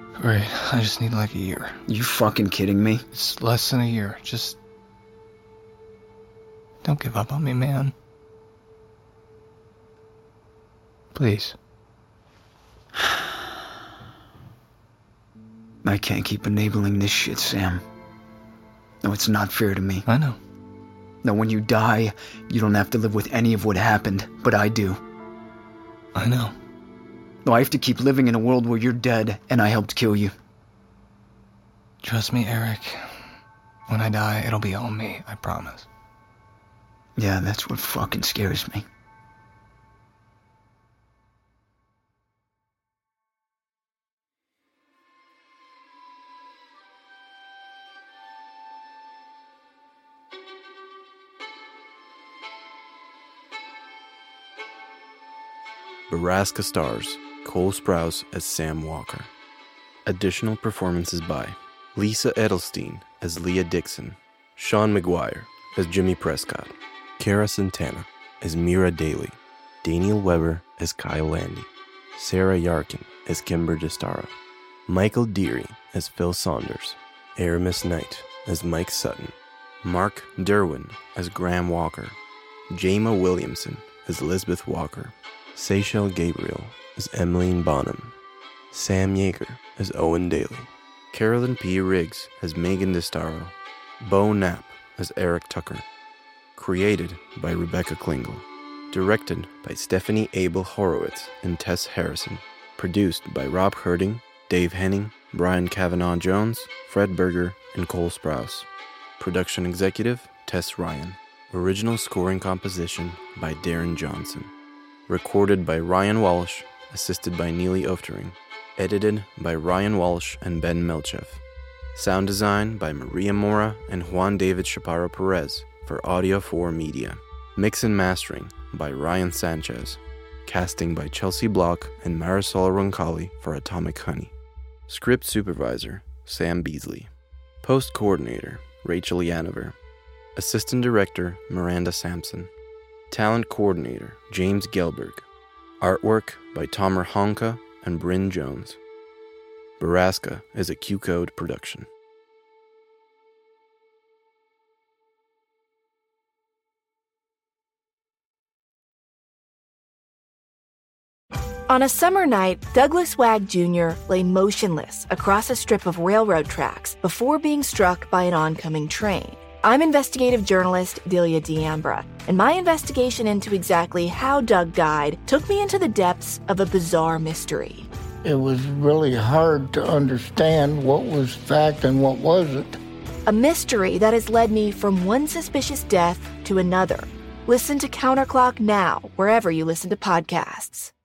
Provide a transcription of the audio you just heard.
Right. I just need like a year. You fucking kidding me? It's less than a year. Just. Don't give up on me, man. Please. I can't keep enabling this shit, Sam. No, it's not fair to me. I know. No, when you die, you don't have to live with any of what happened, but I do. I know. No, I have to keep living in a world where you're dead and I helped kill you. Trust me, Eric. When I die, it'll be all me. I promise. Yeah, that's what fucking scares me. Baraska stars Cole Sprouse as Sam Walker. Additional performances by Lisa Edelstein as Leah Dixon, Sean McGuire as Jimmy Prescott, Kara Santana as Mira Daly, Daniel Weber as Kyle Landy, Sarah Yarkin as Kimber Destara, Michael Deary as Phil Saunders, Aramis Knight as Mike Sutton, Mark Derwin as Graham Walker, Jama Williamson as Lisbeth Walker, Seychelle Gabriel as Emmeline Bonham, Sam Yeager as Owen Daly, Carolyn P. Riggs as Megan Destaro, Bo Knapp as Eric Tucker. Created by Rebecca Klingel. Directed by Stephanie Abel Horowitz and Tess Harrison. Produced by Rob Herding, Dave Henning, Brian Kavanaugh Jones, Fred Berger, and Cole Sprouse. Production executive Tess Ryan. Original scoring composition by Darren Johnson. Recorded by Ryan Walsh, assisted by Neely Oftering. Edited by Ryan Walsh and Ben Milchev. Sound design by Maria Mora and Juan David Chaparro Perez for Audio 4 Media. Mix and mastering by Ryan Sanchez. Casting by Chelsea Block and Marisol Roncalli for Atomic Honey. Script supervisor Sam Beasley. Post coordinator Rachel Yanover. Assistant director Miranda Sampson. Talent coordinator James Gelberg. Artwork by Tomer Honka and Bryn Jones. Baraska is a Q Code production. On a summer night, Douglas Wag Jr. lay motionless across a strip of railroad tracks before being struck by an oncoming train. I'm investigative journalist Delia D'Ambra, and my investigation into exactly how Doug died took me into the depths of a bizarre mystery. It was really hard to understand what was fact and what wasn't. A mystery that has led me from one suspicious death to another. Listen to Counterclock now, wherever you listen to podcasts.